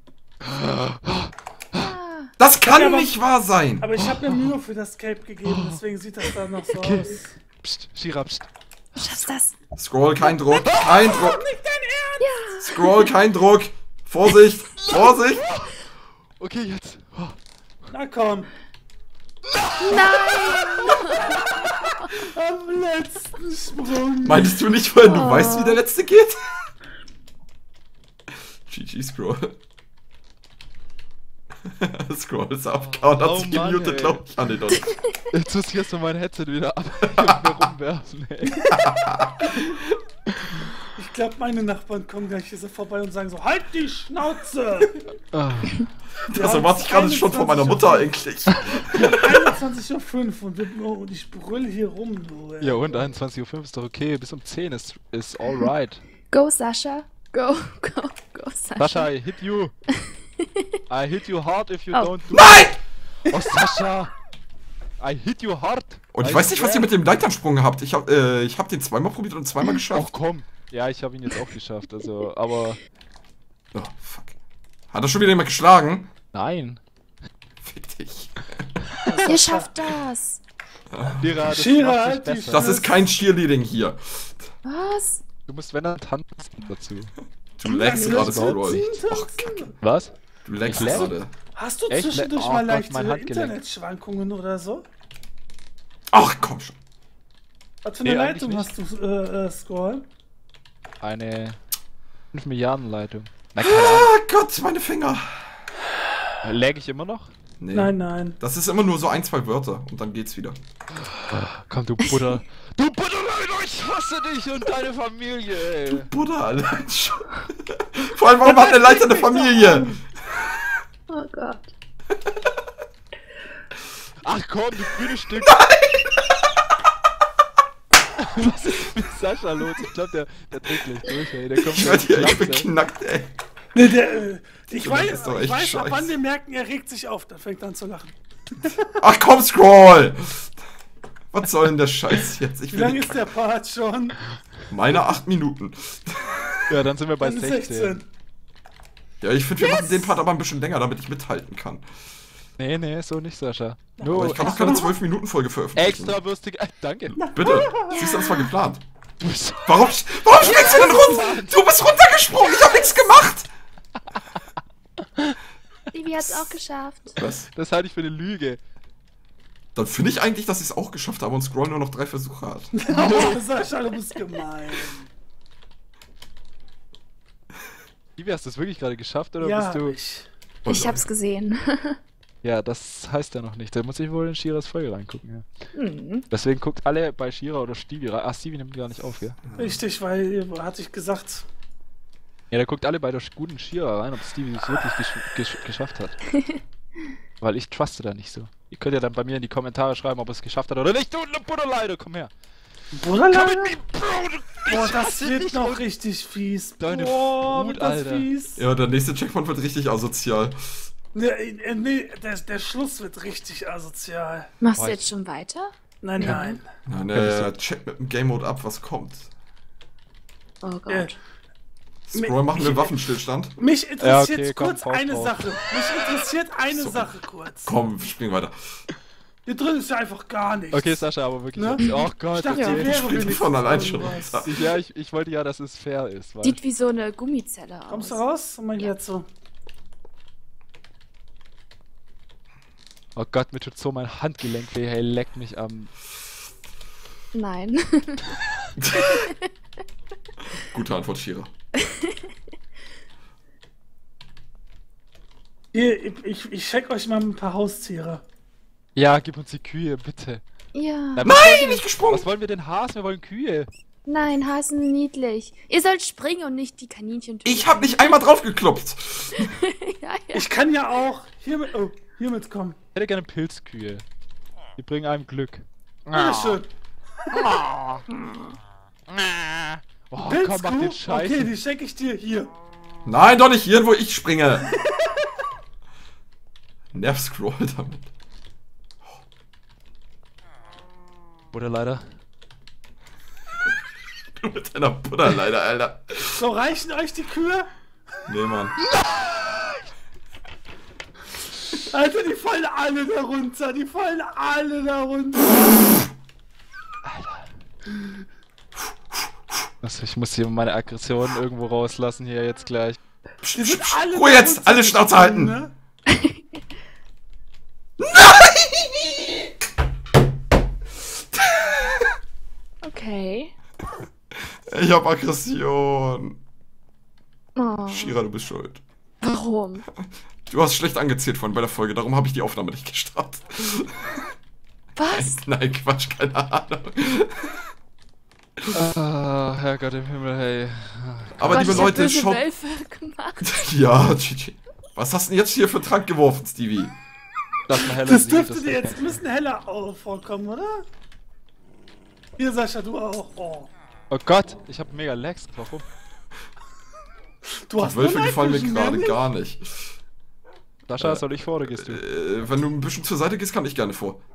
Ah, Das kann Ja, aber- nicht wahr sein. Aber ich habe mir Mühe für das Cape gegeben, deswegen sieht das dann noch so Okay. aus. Psst, Shira, psst. Du schaffst das. Scroll, kein Druck. Kein Druck. Scroll, kein Druck. Vorsicht. Vorsicht. Okay, jetzt. Oh. Na komm, Nein! am letzten Sprung. Meintest du nicht, weil du weißt, wie der letzte geht? GG Scroll. Scroll ist abgehauen, hat Oh sich gemutet, glaub ich. Ah, nee, doch nicht. Jetzt muss ich erstmal mein Headset wieder ab mir rumwerfen, ey. Ich glaube, meine Nachbarn kommen gleich hier so vorbei und sagen so, halt die Schnauze! Ah. Das erwarte ich gerade schon von meiner Mutter eigentlich. 21.05 Uhr und, wir- und ich brüll hier rum, du. ey. Ja, und 21.05 Uhr ist doch okay. Bis um 10 ist, ist alright. Go, Sascha. Go, go, go, Sascha. Sascha, I hit you. I hit you hard if you Oh. don't do Nein! Oh, Sascha! I hit you hard! Und ich I weiß nicht, was ihr mit dem Leiternsprung habt. Ich hab, äh, ich hab den zweimal probiert und zweimal Oh, geschafft. komm. Ja, ich habe ihn jetzt auch geschafft, also, aber. Oh, fuck. Hat er schon wieder jemand geschlagen? Nein. Fick dich. Ihr schafft das. Shira, das dich halt die besser. Das ist kein Cheerleading hier. Was? Du musst, wenn dann tanzen dazu. Du lagst gerade. Och, Kacke. Was? Du lag? gerade. Hast du Echt? zwischendurch Oh mal Gott, leichte. Internetschwankungen oder so? Ach, komm schon. Was für eine Nee, Leitung hast du, äh, äh, Scroll? Eine 5 Milliarden Leitung. Na. Ah Gott, meine Finger. Lag ich immer noch? Nee. Nein, nein. Das ist immer nur so ein, zwei Wörter und dann geht's wieder. Komm, du Butter. du Butter, Leute, ich hasse dich und deine Familie, ey. Buddha allein schon. Vor allem, warum hat eine Leiter eine Familie? Oh Gott. Ach komm, du grünes Stück. Was ist mit Sascha los? Ich glaube, der, der dreht gleich durch, ey. Der kommt Ich werd hier echt gleich ey. beknackt, ey. Nee, der, äh, ich Das weiß, ich weiß ab wann wir merken, er regt sich auf. Dann fängt er an zu lachen. Ach komm, Scroll! Was soll denn der Scheiß jetzt? Ich Wie lange ist der Part schon? meine acht Minuten. Ja, dann sind wir bei Dann ist 16. 16. Ja, ich finde, wir machen den Part aber ein bisschen länger, damit ich mithalten kann. Nee, nee, so nicht, Sascha. Aber Nur ich kann auch keine 12 Minuten Folge veröffentlichen. extra würstig. Äh, danke. Bitte. Siehst du, das war geplant. Warum, warum springst du denn runter? Du bist runtergesprungen, ich hab nichts gemacht. Divi hat's auch geschafft. Was? Das halte ich für eine Lüge. Dann finde ich eigentlich, dass ich es auch geschafft habe und Scroll nur noch drei Versuche hat. Oh, Sascha, du bist gemein. Wie hast du das wirklich gerade geschafft oder Ja, bist du. ich. Ich hab's gesehen. Ja, das heißt ja noch nicht. Da muss ich wohl in Shiras Folge reingucken, ja. Hm. Deswegen guckt alle bei Shira oder Stevie rein. Ah, Stevie nimmt gar nicht auf, ja. Richtig, weil hatte ich gesagt. Ja, da guckt alle bei der guten Shira rein, ob Stevie es wirklich gesch gesch geschafft hat. Weil ich truste da nicht so. Ihr könnt ja dann bei mir in die Kommentare schreiben, ob er es geschafft hat oder nicht. Du Butterleide, komm her. Bruder, Komm Boah, das wird noch und- richtig fies. Deine Boah, wird das Alter. fies. Ja, der nächste Checkpoint wird richtig asozial. Nee, äh, nee der, der Schluss wird richtig asozial. Machst Boah, du ich- jetzt schon weiter? Nein, nein. Nein, er checkt mit dem Game Mode ab, was kommt. Oh Gott. Äh, Scroll machen wir Waffenstillstand. Mich interessiert Ja, okay, komm, kurz Faust eine drauf. Sache. Mich interessiert eine So. Sache kurz. Komm, spring weiter. Hier drin ist ja einfach gar nichts. Okay, Sascha, aber wirklich. Ne? Oh Gott, Ich dachte, okay. wäre wenigstens von allein schon. Ich, ja, ich, ich wollte ja, dass es fair ist. Weil Sieht wie so eine Gummizelle aus. Kommst du raus? Und mal Ja. jetzt so. oh Gott, mir tut so mein Handgelenk weh. Hey, leck mich am. Nein. Gute Antwort, Shira. Hier, ich, ich, ich check euch mal ein paar Haustiere. Ja, gib uns die Kühe, bitte. ja. Nein, wir- nicht gesprungen! Was wollen wir denn Hasen? Wir wollen Kühe. Nein, Hasen niedlich. Ihr sollt springen und nicht die Kaninchen töten. Ich hab nicht einmal drauf geklopft. ja, ja. Ich kann ja auch hiermit, oh, hiermit kommen. Ich hätte gerne Pilzkühe. Die bringen einem Glück. Bitteschön. Oh, komm, mach Pilzkuh? den Scheiß. Okay, die schenke ich dir hier. Nein, doch nicht hier, wo ich springe. Nerv scroll damit. Oder leider. Du mit deiner Butter leider, Alter. So, reichen euch die Kühe? Nee, Mann. Alter, die fallen alle da runter. Die fallen alle da runter. Also ich muss hier meine Aggression irgendwo rauslassen hier jetzt gleich. Die sind alle Ruhe jetzt, alle Schnauze halten. Ne? Okay. Ich hab Aggression. Oh, Shira, du bist schuld. warum? Du hast schlecht angezählt vorhin bei der Folge, darum habe ich die Aufnahme nicht gestartet. Was? Nein, Quatsch, keine Ahnung. Ah, Herrgott im Himmel, hey. Aber Gott, liebe ich Leute, schaut. Ja, GG. Was hast du denn jetzt hier für Trank geworfen, Stevie? Lass mal heller Das dürfte dir jetzt ein bisschen heller vorkommen, oder? Hier, Sascha, du auch. Oh. Oh Gott, ich hab mega Lags. Warum? Du Die hast Wölfe nur gefallen mir gerade gar nicht. Sascha, Äh, soll ich vor oder gehst du? Äh, wenn du ein bisschen zur Seite gehst, kann ich gerne vor.